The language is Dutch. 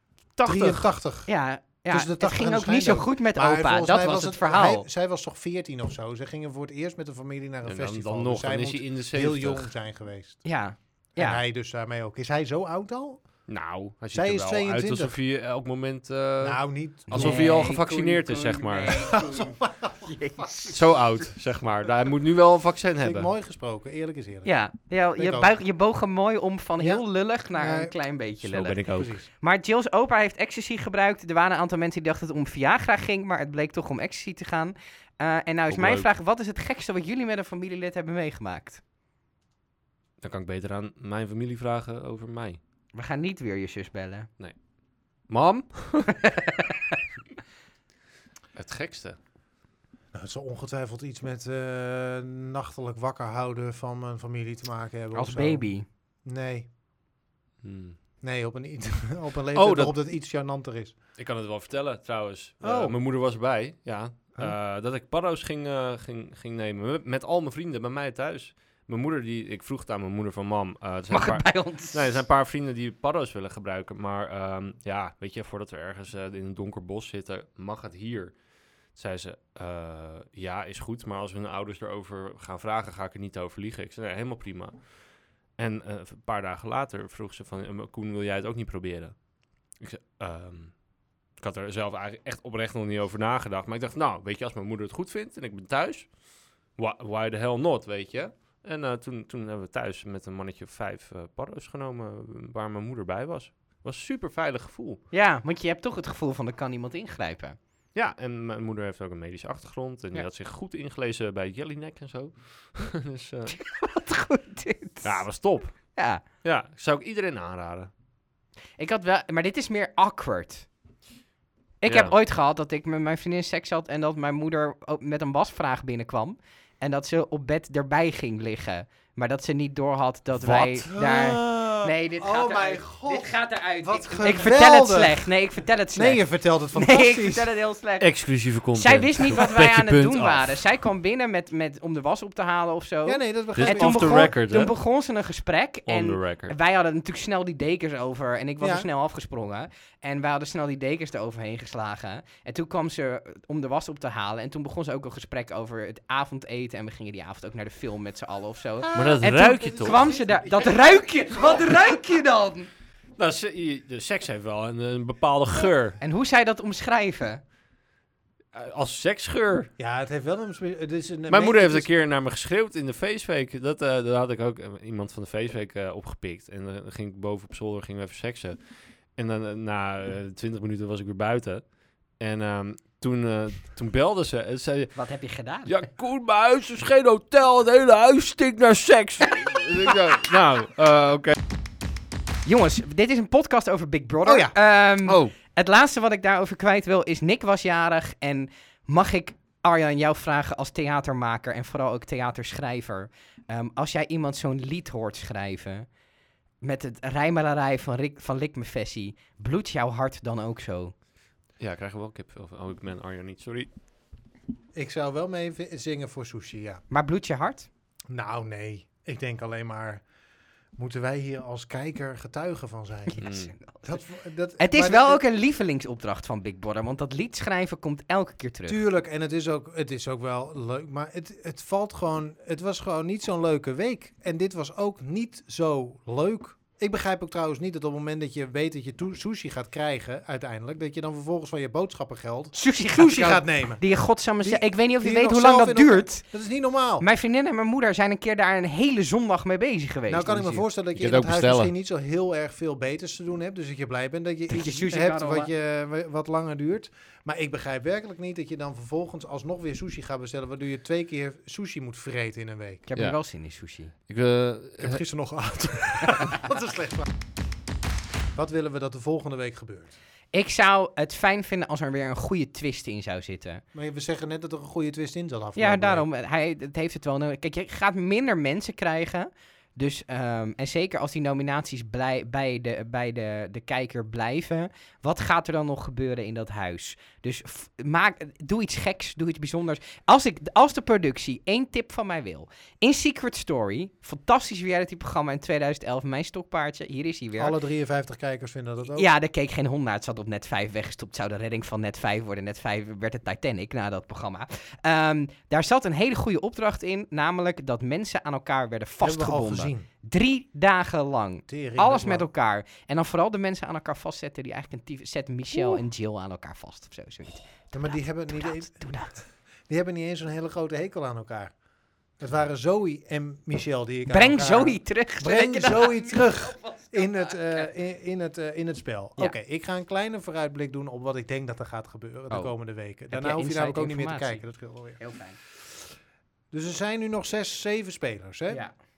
80. 83. Ja, ja Tussen de het 80 en ging de ook niet zo schijndood. goed met Maar opa. volgens Dat mij was het verhaal. hij- zij was toch 14 of zo. Ze gingen voor het eerst met de familie naar een En dan, festival. dan Dus nog, zij dan is moet hij in de 70. heel jong zijn geweest. Ja. En Ja. hij dus daarmee ook. Is hij zo oud al? Nou, hij ziet Zij er is wel uit 22. alsof hij elk moment... eh, nou, niet. alsof hij al gevaccineerd is, zeg maar. Zo oud, zeg maar. Nou, Hij moet nu wel een vaccin Vind ik hebben. mooi gesproken. Eerlijk is eerlijk. Ja, ja Ik je, ook. buig, je boog hem mooi om van heel lullig naar Nee. een klein beetje Zo lullig. ben ik ook. Precies. Maar Jill's opa heeft ecstasy gebruikt. Er waren een aantal mensen die dachten dat het om Viagra ging, maar het bleek toch om ecstasy te gaan. Eh, en nou is Ook mijn leuk. vraag, wat is het gekste wat jullie met een familielid hebben meegemaakt? Dan kan ik beter aan mijn familie vragen over mij. We gaan niet weer je zus bellen. Mam? Het gekste. Nou, het zal ongetwijfeld iets met eh, nachtelijk wakker houden van mijn familie te maken hebben. Als of zo. baby. Nee. Hmm. Nee, op een, iets- op een leeftijd Oh, dat- waarop dat iets gênanter is. Ik kan het wel vertellen, trouwens. Oh. Eh, mijn moeder was erbij, ja. Huh? Eh, dat ik paddo's ging, eh, ging, ging nemen. Met, met al mijn vrienden, bij mij thuis. Mijn moeder, die, ik vroeg het aan mijn moeder van... Mam, eh, er, zijn een Mag het paar, bij ons? nee, er zijn een paar vrienden die paddo's willen gebruiken. Maar ehm, ja, weet je, voordat we ergens eh, in een donker bos zitten... mag het hier? Toen zei ze, eh, ja, is goed. Maar als hun ouders erover gaan vragen, ga ik er niet over liegen. Ik zei, nee, helemaal prima. En eh, een paar dagen later vroeg ze van... "Eh, Koen, wil jij het ook niet proberen? Ik zei, ehm, ik had er zelf eigenlijk echt oprecht nog niet over nagedacht. Maar ik dacht, nou, weet je, als mijn moeder het goed vindt en ik ben thuis, why, why the hell not, weet je? En eh, toen, toen hebben we thuis met een mannetje of vijf eh paddo's genomen eh, waar mijn moeder bij was. was een super veilig gevoel. Ja, want je hebt toch het gevoel van, er kan iemand ingrijpen. Ja, en mijn moeder heeft ook een medische achtergrond. En die Ja. had zich goed ingelezen bij Jellyneck en zo. dus eh, Wat goed dit. ja, was top. ja. Ja, zou ik iedereen aanraden. Ik had wel, maar dit is meer awkward. Ik Ja. heb ooit gehad dat ik met mijn vriendin seks had en dat mijn moeder ook met een wasvraag binnenkwam. En dat ze op bed erbij ging liggen. Maar dat ze niet doorhad dat wij daar. Ah. Nee, Oh dit gaat eruit. Dit gaat eruit. Wat ik, ik vertel het geweldig. slecht. Nee, ik vertel het slecht. Nee, je vertelt het Nee, fantastisch. ik vertel het heel slecht. Exclusieve content. Zij wist niet wat wij aan het Petje.af. doen waren. Zij kwam binnen met, met, om de was op te halen of zo. Ja, nee, dat Dus begrijp en ik. toen off the begon, record, hè? toen begon ze een gesprek. On en the record. Wij hadden natuurlijk snel die dekens over. En ik was Ja. er snel afgesprongen. En wij hadden snel die dekens eroverheen geslagen. En toen kwam ze eh, om de was op te halen. En toen begon ze ook een gesprek over het avondeten. En we gingen die avond ook naar de film met z'n allen of zo. Maar dat en ruik toen je toch? kwam ze daar... Dat ruik je! Wat ruik je dan? Nou, se- je- de seks heeft wel een, een bepaalde geur. En hoe zij dat omschrijven? eh, als seksgeur. Ja, het heeft wel een... spe- Het is een Mijn moeder heeft het een keer naar me geschreeuwd in de feestweek. Dat, eh, daar had ik ook eh, iemand van de feestweek eh, opgepikt. En dan ging ik boven op zolder gingen we even seksen. En dan eh, na twintig minuten was ik weer buiten. En ehm, toen, eh, toen belde ze en zei ze, Wat heb je gedaan? Ja, Koen, mijn huis is geen hotel. Het hele huis stinkt naar seks. Dus ik zei, nou, eh, oké. Jongens, dit is een podcast over Big Brother. Oh Ehm, Oh, Het laatste wat ik daarover kwijt wil is: Nick was jarig. En mag ik, Arjan, jou vragen als theatermaker en vooral ook theaterschrijver. ehm, als jij iemand zo'n lied hoort schrijven. met het rijmelarij van, Rick, van Lick me Fessie, bloedt jouw hart dan ook zo? ja, ik krijg er wel kipvel van. Oh, ik ben Arjan niet, sorry. Ik zou wel mee vi- zingen voor sushi, ja. Maar bloedt je hart? Nou, nee. Ik denk alleen maar... Moeten wij hier als kijker getuigen van zijn? Mm. Dat, dat, Het is maar wel dat- ook een lievelingsopdracht van Big Brother. Want dat lied schrijven komt elke keer terug. Tuurlijk, en het is ook, het is ook wel leuk. Maar het, het valt gewoon. Het was gewoon niet zo'n leuke week. En dit was ook niet zo leuk. Ik begrijp ook trouwens niet dat op het moment dat je weet dat je to- sushi gaat krijgen, uiteindelijk, dat je dan vervolgens van je boodschappengeld Sushi gaat, sushi gaat nemen. Die je godsamme... Die- ze- ik weet niet of je die je weet nog hoe lang zelf dat in elkaar- duurt. Dat is niet normaal. Mijn vriendin en mijn moeder zijn een keer daar een hele zondag mee bezig geweest. Nou kan ik me Dus je- voorstellen dat Je je, in kunt het ook huis bestellen. misschien niet zo heel erg veel beters te doen hebt. Dus dat je blij bent dat je Dat je iets sushi hebt kan wat, rollen. je, wa- wat langer duurt. Maar ik begrijp werkelijk niet dat je dan vervolgens alsnog weer sushi gaat bestellen. Waardoor je twee keer sushi moet vreten in een week. Ik heb Ja. er wel zin in sushi. Ik, eh, Ik heb het gisteren nog gehad. Wat een slecht verhaal. Wat willen we dat de volgende week gebeurt? Ik zou het fijn vinden als er weer een goede twist in zou zitten. Maar we zeggen net dat er een goede twist in zat afgelopen Ja, week. daarom. Hij het heeft het wel nodig. Kijk, je gaat minder mensen krijgen. Dus, ehm, en zeker als die nominaties blij, bij, de, bij de, de kijker blijven. Wat gaat er dan nog gebeuren in dat huis? Dus f- maak, doe iets geks, doe iets bijzonders. Als, ik, als de productie één tip van mij wil. In Secret Story, fantastisch realityprogramma in 2011. Mijn stokpaardje, hier is hij weer. Alle 53 kijkers vinden dat ook. Ja, daar keek geen hond naar. Het zat op net 5 weggestopt. Zou de redding van net 5 worden. Net 5 werd het Titanic na dat programma. Ehm, daar zat een hele goede opdracht in. Namelijk dat mensen aan elkaar werden hebben we al vastgebonden. gezien. Drie dagen lang. Tering, Alles dat met lang. elkaar. En dan vooral de mensen aan elkaar vastzetten. Die eigenlijk een tief- zet Michelle en Jill aan elkaar vast. Of zo, zoiets. Ja, maar die hebben, Doe niet eens, dat, doe dat. die hebben niet eens een hele grote hekel aan elkaar. Het waren Zoe en Michel die ik aan Breng elkaar- Zoe terug. zodat je Breng dat- Zoe terug in het, eh, in, in het, eh, in het spel. Ja. Oké, ik ga een kleine vooruitblik doen op wat ik denk dat er gaat gebeuren de Oh. komende weken. jij Daarna hoef je inside namelijk ook niet meer te informatie? kijken. Dat scheelt alweer. Heel fijn. Dus er zijn nu nog zes, zeven spelers. Hè? Ja.